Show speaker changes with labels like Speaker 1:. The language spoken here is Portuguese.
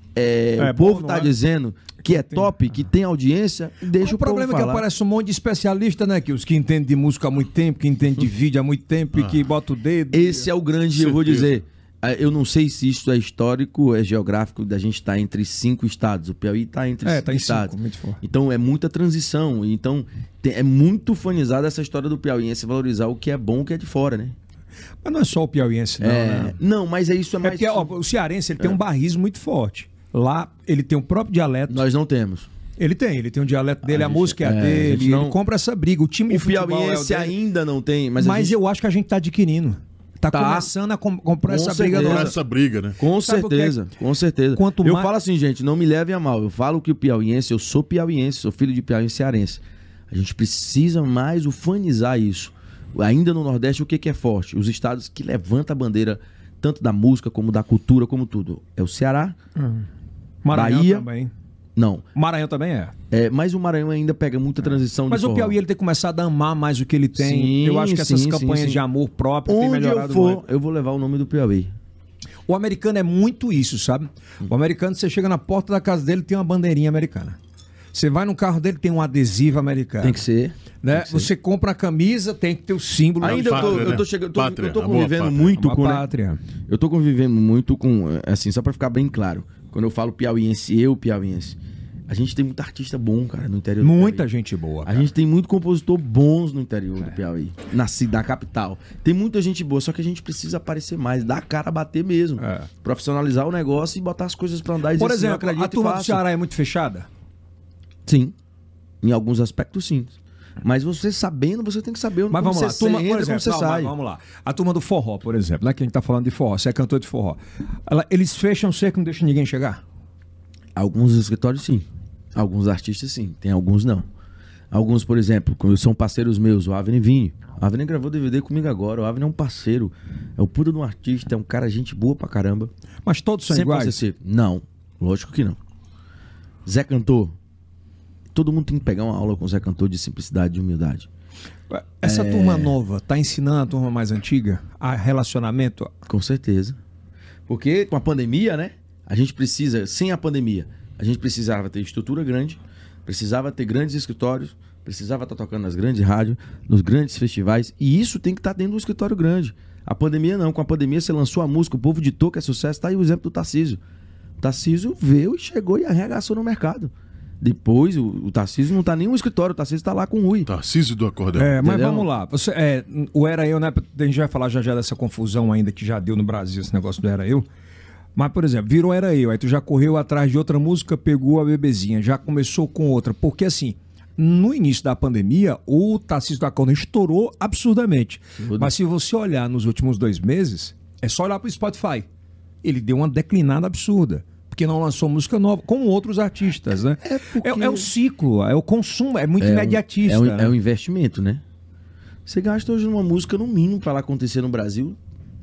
Speaker 1: é,
Speaker 2: É
Speaker 1: o povo
Speaker 2: bom,
Speaker 1: tá
Speaker 2: não é?
Speaker 1: dizendo que é top, que tem audiência, deixa o,
Speaker 2: o problema é
Speaker 1: povo
Speaker 2: que
Speaker 1: falar.
Speaker 2: aparece um monte de especialista, né? Que os que entendem de música há muito tempo, que entendem de vídeo há muito tempo e que bota o dedo.
Speaker 1: Ah. Esse é o grande, eu vou
Speaker 3: Certeza.
Speaker 1: dizer. Ah, Eu não sei se isso é histórico, é geográfico, da gente estar entre cinco estados. O Piauí está entre
Speaker 2: É,
Speaker 1: cinco
Speaker 2: tá em
Speaker 1: estados.
Speaker 2: cinco, muito forte.
Speaker 1: Então é muita transição. Então te- é muito fanizada essa história do piauiense valorizar o que é bom o que é de fora, né?
Speaker 2: Mas não é só o piauiense, não,
Speaker 1: É,
Speaker 2: né?
Speaker 1: Não, mas é isso é
Speaker 2: É
Speaker 1: mais.
Speaker 2: porque ó, o cearense ele tem um barris muito forte. Lá ele tem o próprio dialeto.
Speaker 1: Nós não temos.
Speaker 2: Ele tem, ele tem o dialeto dele, a,
Speaker 1: A gente-
Speaker 2: música é a
Speaker 1: é, a
Speaker 2: dele,
Speaker 1: gente não-
Speaker 2: ele compra essa briga. O time
Speaker 1: O
Speaker 2: de futebol é o
Speaker 1: piauiense
Speaker 2: dele.
Speaker 1: ainda não tem, mas,
Speaker 2: Mas,
Speaker 1: a gente-
Speaker 2: eu acho que a gente tá adquirindo. Tá,
Speaker 1: Tá.
Speaker 2: começando a com- comprar
Speaker 1: Com
Speaker 2: essa briga
Speaker 1: certeza.
Speaker 3: Por
Speaker 2: nossa.
Speaker 3: essa briga, né?
Speaker 1: Com
Speaker 2: Sabe o que é-
Speaker 1: certeza, com certeza.
Speaker 2: Quanto
Speaker 1: eu
Speaker 2: mais-
Speaker 1: falo assim, gente, não me levem a mal. Eu falo que o piauiense, eu sou piauiense, sou filho de piauiense cearense. A gente precisa mais ufanizar isso. Ainda no Nordeste, o que, que é forte? Os estados que levantam a bandeira, tanto da música, como da cultura, como tudo. É o Ceará?
Speaker 2: Maranhão
Speaker 1: Bahia.
Speaker 2: também.
Speaker 1: Não.
Speaker 2: Maranhão também é.
Speaker 1: É, mas o Maranhão ainda pega muita transição
Speaker 2: Mas
Speaker 1: de
Speaker 2: o
Speaker 1: forró.
Speaker 2: Piauí é ele tem começado a amar mais o que ele tem.
Speaker 1: Sim,
Speaker 2: eu acho que essas
Speaker 1: sim,
Speaker 2: campanhas
Speaker 1: sim, sim.
Speaker 2: de amor próprio têm
Speaker 1: Onde
Speaker 2: melhorado
Speaker 1: eu for,
Speaker 2: muito.
Speaker 1: eu vou levar o nome do Piauí.
Speaker 2: O americano é muito isso, sabe? O americano, você chega na porta da casa dele, tem uma bandeirinha americana. Você vai no carro dele, tem um adesivo americano.
Speaker 1: Tem que ser.
Speaker 2: né? Você compra a camisa, tem que ter o símbolo.
Speaker 1: Ainda eu tô,
Speaker 3: pátria,
Speaker 1: eu tô
Speaker 3: né?
Speaker 1: chegando, eu tô,
Speaker 3: Pátria,
Speaker 1: eu tô
Speaker 3: amor à
Speaker 1: convivendo
Speaker 3: pátria.
Speaker 2: Uma
Speaker 1: muito com, né,
Speaker 2: pátria.
Speaker 1: Eu tô convivendo muito com, eh, assim, só pra ficar bem claro. Quando eu falo piauiense, eu piauiense, a gente tem muito artista bom, cara, no interior. do
Speaker 2: Muita
Speaker 1: Piauí.
Speaker 2: gente boa. É.
Speaker 1: A gente tem muito compositor bons no interior do Piauí, na cidade, na capital. Tem muita gente boa, só que a gente precisa aparecer mais, dar a cara a bater mesmo.
Speaker 2: É.
Speaker 1: Profissionalizar o negócio e botar as coisas pra andar.
Speaker 2: Por
Speaker 1: exercer,
Speaker 2: exemplo,
Speaker 1: eu acredito
Speaker 2: a
Speaker 1: e
Speaker 2: turma do
Speaker 1: faço.
Speaker 2: Ceará é muito fechada?
Speaker 1: Sim. Em alguns aspectos, sim. Mas você sabendo, você tem que saber
Speaker 2: Mas
Speaker 1: como
Speaker 2: vamos
Speaker 1: você
Speaker 2: lá, a turma,
Speaker 1: entra,
Speaker 2: por exemplo,
Speaker 1: como você
Speaker 2: não, mas
Speaker 1: sai.
Speaker 2: vamos lá. A turma do forró, por exemplo, né, que a gente tá falando de forró, você é cantor de forró. Ela- eles fecham o cerco e não deixam ninguém chegar?
Speaker 1: Alguns escritórios sim. Alguns artistas sim. Tem alguns não. Alguns, por exemplo, como são parceiros meus, o Avni Vini. O Avni gravou DVD comigo agora. O Avni é um parceiro. É o puta de um artista, é um cara gente boa pra caramba.
Speaker 2: Mas todos são
Speaker 1: Sempre vai
Speaker 2: iguais.
Speaker 1: ser seco. Não, lógico que não. Zé Cantor. Todo mundo tem que pegar uma aula com o Zé Cantor de simplicidade e humildade.
Speaker 2: Essa
Speaker 1: É.
Speaker 2: turma nova tá ensinando a turma mais antiga a relacionamento?
Speaker 1: Com certeza. Porque com a pandemia, né? A gente precisa, sem a pandemia, a gente precisava ter estrutura grande, precisava ter grandes escritórios, precisava estar tocando nas grandes rádios, nos grandes festivais, e isso tem que estar dentro de um escritório grande. A pandemia não, com a pandemia você lançou a música, o povo ditou que é sucesso, tá aí o exemplo do Tarcísio. O Tarcísio veio e chegou e arregaçou no mercado. Depois, o, o Tarcísio não tá nem no escritório, o Tarcísio tá lá com o Rui.
Speaker 3: Tarcísio do acordeão.
Speaker 2: É, mas
Speaker 1: Entendeu?
Speaker 2: vamos lá. Você, é, o Era Eu, né? A gente vai falar já já dessa confusão ainda que já deu no Brasil, esse negócio do Era Eu. Mas, por exemplo, virou Era Eu, aí tu já correu atrás de outra música, pegou a bebezinha, já começou com outra. Porque assim, no início da pandemia, o Tarcísio da Corda estourou absurdamente. Mas se você olhar nos últimos dois meses, é só olhar pro Spotify. Ele deu uma declinada absurda. Porque não lançou música nova, como outros artistas, né? É,
Speaker 1: porque-
Speaker 2: é o ciclo, é o consumo, é muito imediatista.
Speaker 1: É um,
Speaker 2: né?
Speaker 1: é um investimento, né? Você gasta hoje numa música, no mínimo, pra ela acontecer no Brasil,